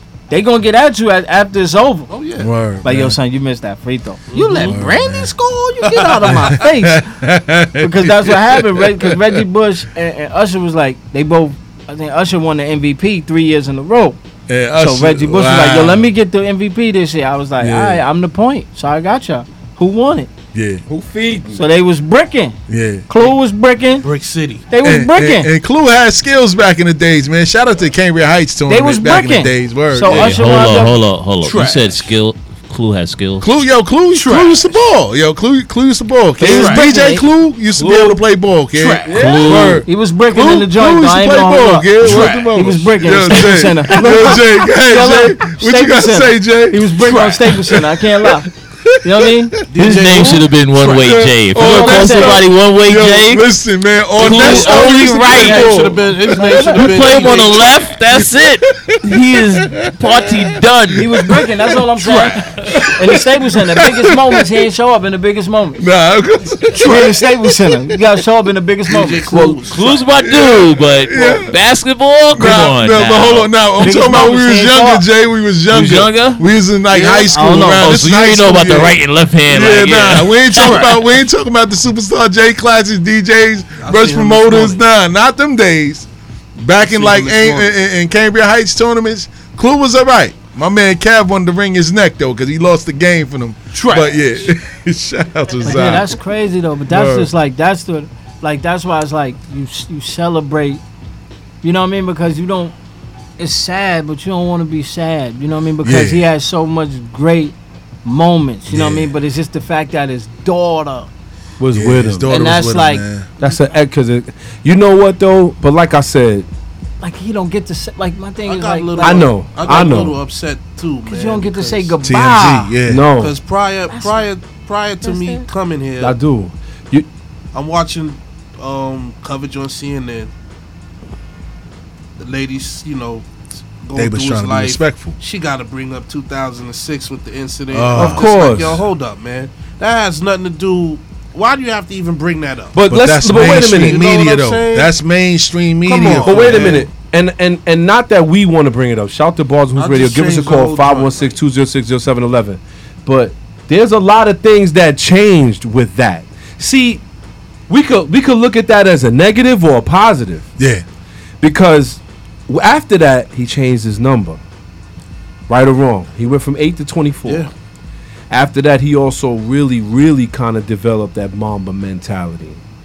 they gonna get at you at, after it's over. Oh yeah. Word. Like yo, son, you missed that free throw. Mm-hmm. You let Word, Brandy man. score? You get out of my face because that's what happened. Because Reggie Bush and, and Usher was like they both. I think Usher won the MVP three years in a row. Yeah, So Reggie Bush was like, "Yo, let me get the MVP this year." I was like, Yeah. "All right, I'm the point, so I got you. Who won it?" Yeah. Who feed? So they was bricking. Yeah. Clue was bricking. Brick City. They was And, bricking. and, and Clue had skills back in the days, man. Shout out to Cambria Heights tournament was back in the days. Word. So yeah. Usher hold on, up- hold on, hold on. You said skill. Clue has skills. Clue, yo, Clue, Clue used to ball. Yo, Clue, Clue used to ball. Kid. was DJ bricking. Clue used to be able to play ball, kid. Trash. Clue. He was bricking Clue, in the joint. Clue used to play ball, up. kid. Word Trash. to mother. He was bricking Yo, in Staples Center. Yo, Jay, hey, Jay, what you Staples got to Center. say, Jay? He was bricking on Staples Center. I can't lie. You know what I mean? His name should have been One Way Yeah. Jay. If you Oh, gonna call somebody One Way Yo, Jay, listen, man. Oh, on Clue that show, only he used to right. play His name ball. should have been. His name should have you been. play him on the left, that's it. He is party done. He was bricking. That's all I'm saying. In the Staples Center, the biggest moments, he ain't show up in the biggest moments. Nah, in the Staples Center. You gotta show up in the biggest moments. Well, Clue's my dude, but basketball, come on. now. but hold on now. I'm talking about we was younger. Jay. We was younger. younger? We was in like high school. don't know. around Oh, this so you ain't know about the year. Right and left hand. Yeah, like, nah, we ain't talking about we ain't talking about the superstar J classes, DJs, I brush seen him this promoters. morning. Nah, not them days. Back in like him in, in, in Cambria Heights tournaments, Clue was alright. My man Cav wanted to wring his neck though because he lost the game for them. Trash. But yeah, shout out to Zion. yeah, that's crazy though. But that's Word. just like that's the like that's why it's like you you celebrate. You know what I mean? Because you don't. It's sad, but you don't want to be sad. You know what I mean? Because Yeah. he has so much great moments. You know what I mean? But it's just the fact that his daughter. Was Yeah, with his him. daughter And was that's with him, like- man. That's an because. You know what though? But like I said, Like he don't get to say, like my thing I is like, a little. I know, I got I a know. little upset too. Cause you don't get to say goodbye. TMZ, yeah. no, Because prior, prior, prior to me coming here, I do. You I'm watching um, coverage on CNN. The ladies, you know, going They through was his trying to be respectful. She got to bring up 2006 with the incident. Oh. I'm Of just like, course. Yo, hold up, man. That has nothing to do. Why do you have to even bring that up? but, But let's. that's But wait a mainstream minute. You know media though. saying? That's mainstream media. Come on. But wait a minute. And and and not that we want to bring it up. Shout to Bars Who's Radio. Give us a call whole 516-206-0711. But there's a lot of things that changed with that. See, we could we could look at that as a negative or a positive Yeah. because w- after that he changed his number. Right or wrong, he went from eight to twenty-four. Yeah. After that, he also really, really kind of developed that Mamba mentality.